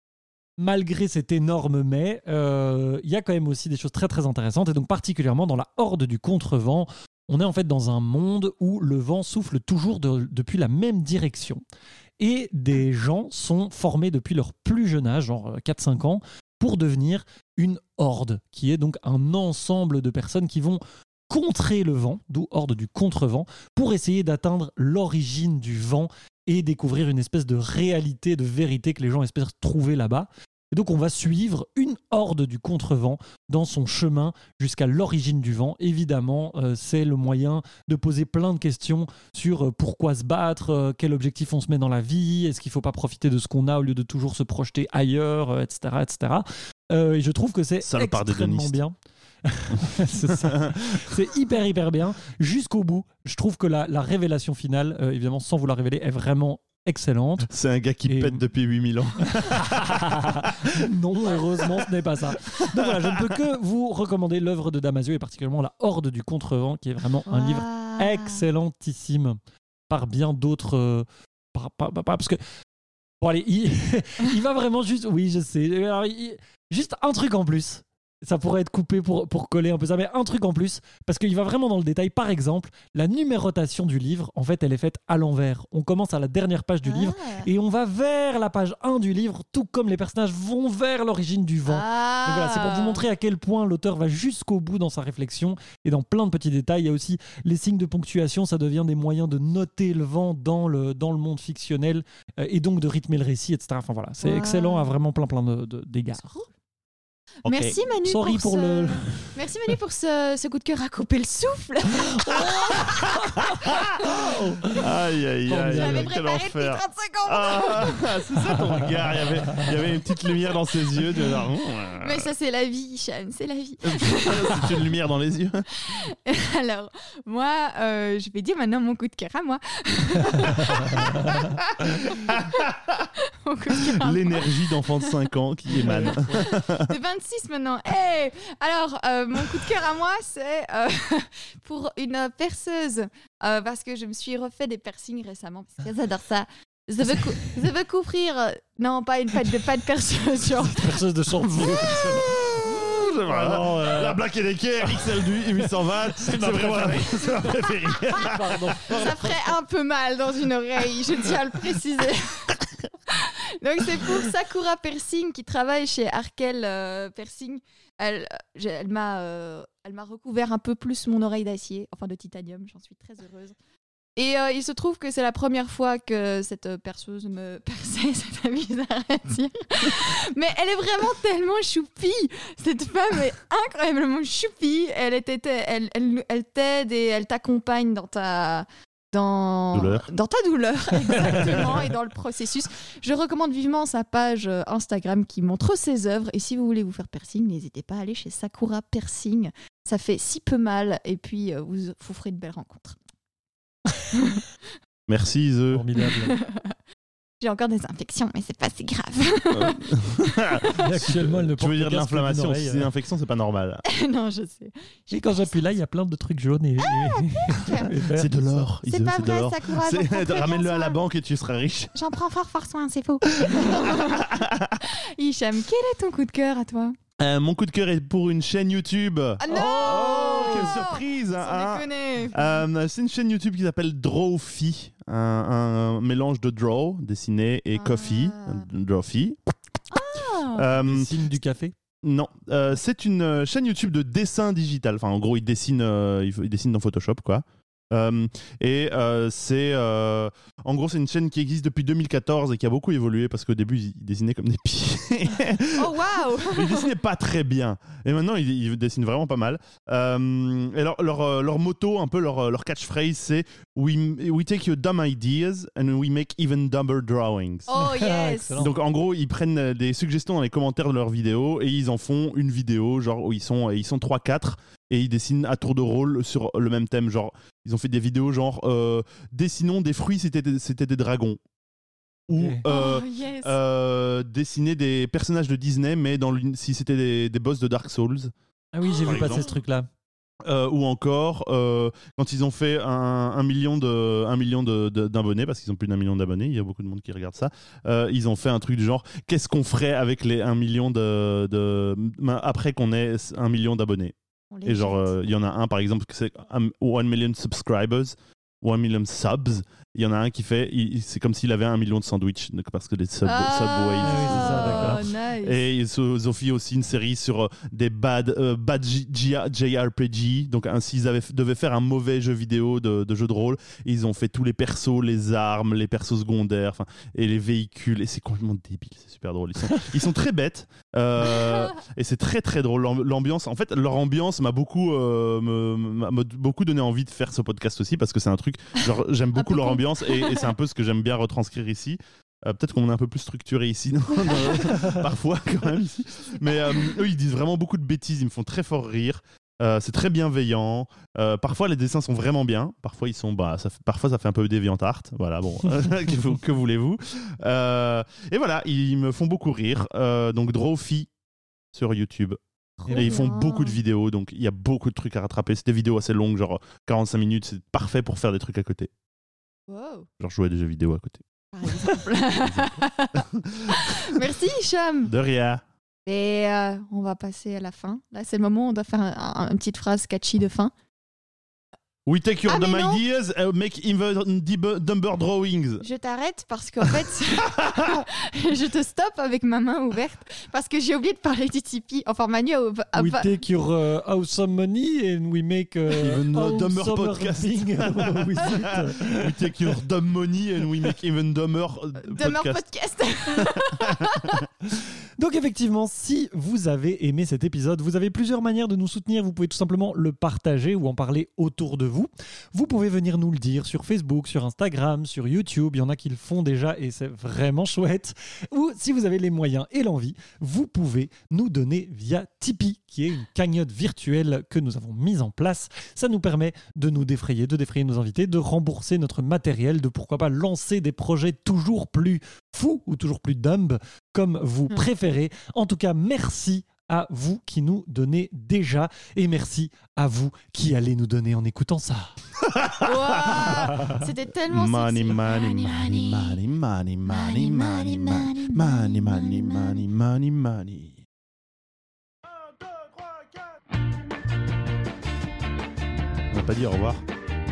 malgré cet énorme mais, euh, il y a quand même aussi des choses très très intéressantes et donc particulièrement dans la horde du contrevent, on est en fait dans un monde où le vent souffle toujours de- depuis la même direction et des gens sont formés depuis leur plus jeune âge, genre euh, 4-5 ans, pour devenir une horde, qui est donc un ensemble de personnes qui vont contrer le vent, d'où horde du contrevent, pour essayer d'atteindre l'origine du vent et découvrir une espèce de réalité, de vérité que les gens espèrent trouver là-bas. Et donc on va suivre une horde du contrevent dans son chemin jusqu'à l'origine du vent. Évidemment, euh, c'est le moyen de poser plein de questions sur euh, pourquoi se battre, euh, quel objectif on se met dans la vie, est-ce qu'il ne faut pas profiter de ce qu'on a au lieu de toujours se projeter ailleurs, euh, etc. etc. Euh, et je trouve que c'est Salopard extrêmement d'hédoniste. bien. c'est ça. C'est hyper hyper bien. Jusqu'au bout, je trouve que la, la révélation finale, euh, évidemment sans vous la révéler, est vraiment excellente. C'est un gars qui Et- pète depuis 8000 ans. non, heureusement, ce n'est pas ça. Donc voilà, je ne peux que vous recommander l'œuvre de Damasio et particulièrement La Horde du Contrevent, qui est vraiment un livre Ah. excellentissime par bien d'autres. euh, par- par- par- par- parce que. Bon, allez, il, il va vraiment juste. Oui, je sais. Alors, il- juste un truc en plus. Ça pourrait être coupé pour, pour coller un peu ça, mais un truc en plus, parce qu'il va vraiment dans le détail. Par exemple, la numérotation du livre, en fait, elle est faite à l'envers. On commence à la dernière page du livre Ah. et on va vers la page 1 du livre, tout comme les personnages vont vers l'origine du vent. Ah. Donc voilà, c'est pour vous montrer à quel point l'auteur va jusqu'au bout dans sa réflexion et dans plein de petits détails. Il y a aussi les signes de ponctuation, ça devient des moyens de noter le vent dans le, dans le monde fictionnel euh, et donc de rythmer le récit, etc. Enfin voilà, c'est Wow. excellent à vraiment plein plein de- de- d'égards. Ok. Merci Manu Sorry pour, pour ce... le- Merci Manu pour ce, ce coup de cœur à couper le souffle. Ah, Aïe, aïe, aïe. Formidable. J'avais Quel préparé depuis enfer. 30 secondes. Ah, c'est ça ton regard. Il y avait, il y avait une petite lumière dans ses yeux. Tu vois, genre, hmm. Mais ça c'est la vie, Chan, c'est la vie. C'est une lumière dans les yeux. Alors, moi, euh, je vais dire maintenant mon coup de cœur à moi. mon coup de cœur à moi. L'énergie d'enfant de 5 ans qui émane. C'est 26 maintenant. Hey Alors, euh, mon coup de cœur à moi, c'est euh, pour une perceuse. Euh, parce que je me suis refait des piercings récemment. Parce que j'adore ça. Je veux, cou- je veux couvrir. euh, Non, pas une patte de pas de perceuse, genre. Perceuse de chantier. Voilà. La blague est d'équerre, XL du 820, Ah euh. c'est ma vraiment- c'est ma préférée. Pardon. Ça ferait un peu mal dans une oreille, je tiens à le préciser. Donc c'est pour Sakura Persing qui travaille chez Arkel euh, Persing. Elle, j'ai- elle m'a euh, elle m'a recouvert un peu plus mon oreille d'acier, enfin de titanium, j'en suis très heureuse. Et euh, il se trouve que c'est la première fois que cette euh, perceuse me perçait, c'est pas bizarre à dire. Mais elle est vraiment tellement choupie. Cette femme est incroyablement choupie. Elle, était, elle, elle, elle t'aide et elle t'accompagne dans ta... Dans, Douleur. dans ta douleur, exactement, et dans le processus. Je recommande vivement sa page euh, Instagram qui montre ses œuvres. Et si vous voulez vous faire piercing, n'hésitez pas à aller chez Sakura Piercing. Ça fait si peu mal, et puis euh, vous, vous ferez de belles rencontres. Merci, Iseu. Formidable. J'ai encore des infections, mais c'est pas si grave. Et actuellement, elle ne Tu porte veux dire le de casque que d'une l'inflammation hein. Si oreille, c'est une euh. infection, c'est pas normal. non, je sais. Et quand j'appuie là, il y a plein de trucs jaunes et. et- et verts. C'est de l'or. Iseu, C'est pas de vrai, l'or. Sakura. C'est- j'en prends très Ramène-le bien à la soin. banque et tu seras riche. J'en prends fort, fort soin, c'est faux. Hicham, quel est ton coup de cœur à toi Euh, mon coup de cœur est pour une chaîne YouTube. Ah non Oh, quelle surprise Sans hein. déconner. Euh, C'est une chaîne YouTube qui s'appelle Drawfee, un, un mélange de draw, dessiné, et Ah. coffee, Drawfee. Euh, Signe du café. Non, Euh, c'est une euh, chaîne YouTube de dessin digital. Enfin, en gros, il dessine, euh, il, f- il dessine dans Photoshop, quoi. Euh, et euh, c'est, euh, en gros, c'est une chaîne qui existe depuis 2014 et qui a beaucoup évolué parce qu'au début, il dessinait comme des pieds. Oh waouh il dessinait pas très bien. Et maintenant, il, il dessine vraiment pas mal. Euh, et leur, leur, euh, leur motto, un peu leur, euh, leur catchphrase, c'est we, we take your dumb ideas and we make even dumber drawings. Oh yes Excellent. Ah, Donc en gros, ils prennent euh, des suggestions dans les commentaires de leurs vidéos et ils en font une vidéo, genre où ils sont, euh, ils sont 3-4 et ils dessinent à tour de rôle sur le même thème. Genre, ils ont fait des vidéos genre euh, dessinons des fruits, c'était des, c'était des dragons. Ou Ok. euh, Oh yes euh, dessiner des personnages de Disney, mais dans l'une- si c'était des, des boss de Dark Souls. Ah oui, j'ai Par vu passer exemple. ce truc-là. Euh, ou encore euh, quand ils ont fait un, un million de un million de- de- d'abonnés parce qu'ils ont plus d'un million d'abonnés il y a beaucoup de monde qui regarde ça euh, ils ont fait un truc du genre qu'est-ce qu'on ferait avec les un million de, de- ben, après qu'on ait un million d'abonnés On les et genre jette. euh, il y en a un par exemple que c'est um, one million subscribers ou un million subs, il y en a un qui fait, il- il- c'est comme s'il avait un million de sandwichs, donc parce que les sub, Subway, Ah oui, c'est ça, d'accord. Oh, nice. Et so- Sophie aussi une série sur euh, des bad, euh, bad J- J- JRPG. Donc ainsi ils avaient, f- devaient faire un mauvais jeu vidéo de, de jeu de rôle. Et ils ont fait tous les persos, les armes, les persos secondaires, enfin, et les véhicules. Et c'est complètement débile, c'est super drôle. Ils sont, ils sont très bêtes. euh, et c'est très très drôle. L'amb- L'ambiance, en fait, leur ambiance m'a beaucoup, euh, me- m'a- m'a beaucoup donné envie de faire ce podcast aussi parce que c'est un truc. Genre j'aime beaucoup peu leur con. ambiance et, et c'est un peu ce que j'aime bien retranscrire ici. Euh, Peut-être qu'on est un peu plus structuré ici, non euh, parfois quand même ici. Mais euh, eux, ils disent vraiment beaucoup de bêtises, ils me font très fort rire. Euh, c'est très bienveillant. Euh, parfois, les dessins sont vraiment bien. Parfois, ils sont bah, ça fait- parfois ça fait un peu déviantarte. Voilà, bon, que, vou- que voulez-vous. Euh, et voilà, ils me font beaucoup rire. Euh, donc, Drawfee sur YouTube. Trop Et ils font bien. beaucoup de vidéos, donc il y a beaucoup de trucs à rattraper. C'est des vidéos assez longues, genre 45 minutes. C'est parfait pour faire des trucs à côté. Wow. Genre jouer à des jeux vidéo à côté. Par exemple. Merci, Hicham. De rien. Et euh, on va passer à la fin. Là, c'est le moment où on doit faire un- un- une petite phrase catchy de fin. We take your Ah, mais dumb non. ideas and make even deeper- dumber drawings. Je t'arrête parce qu'en fait, je te stoppe avec ma main ouverte parce que j'ai oublié de parler du Tipeee. Enfin, Manu a, ouv- a we pas- take your uh, awesome money and we make uh, Even a dumber awesome podcast. thing with it. We take your dumb money and we make even dumber euh, Demeure podcast. podcast. Donc effectivement, si vous avez aimé cet épisode, vous avez plusieurs manières de nous soutenir. Vous pouvez tout simplement le partager ou en parler autour de vous. Vous pouvez venir nous le dire sur Facebook, sur Instagram, sur YouTube. Il y en a qui le font déjà et c'est vraiment chouette. Ou si vous avez les moyens et l'envie, vous pouvez nous donner via Tipeee, qui est une cagnotte virtuelle que nous avons mise en place. Ça nous permet de nous défrayer, de défrayer nos invités, de rembourser notre matériel, de pourquoi pas lancer des projets toujours plus fous ou toujours plus dumb comme vous Mm. préférez. En tout cas, merci à vous qui nous donnez déjà et merci à vous qui allez nous donner en écoutant ça. Wow. C'était tellement Money, sexy. money, money, money, money, money, money, money, money, money, money, money, money. On va pas dire au revoir.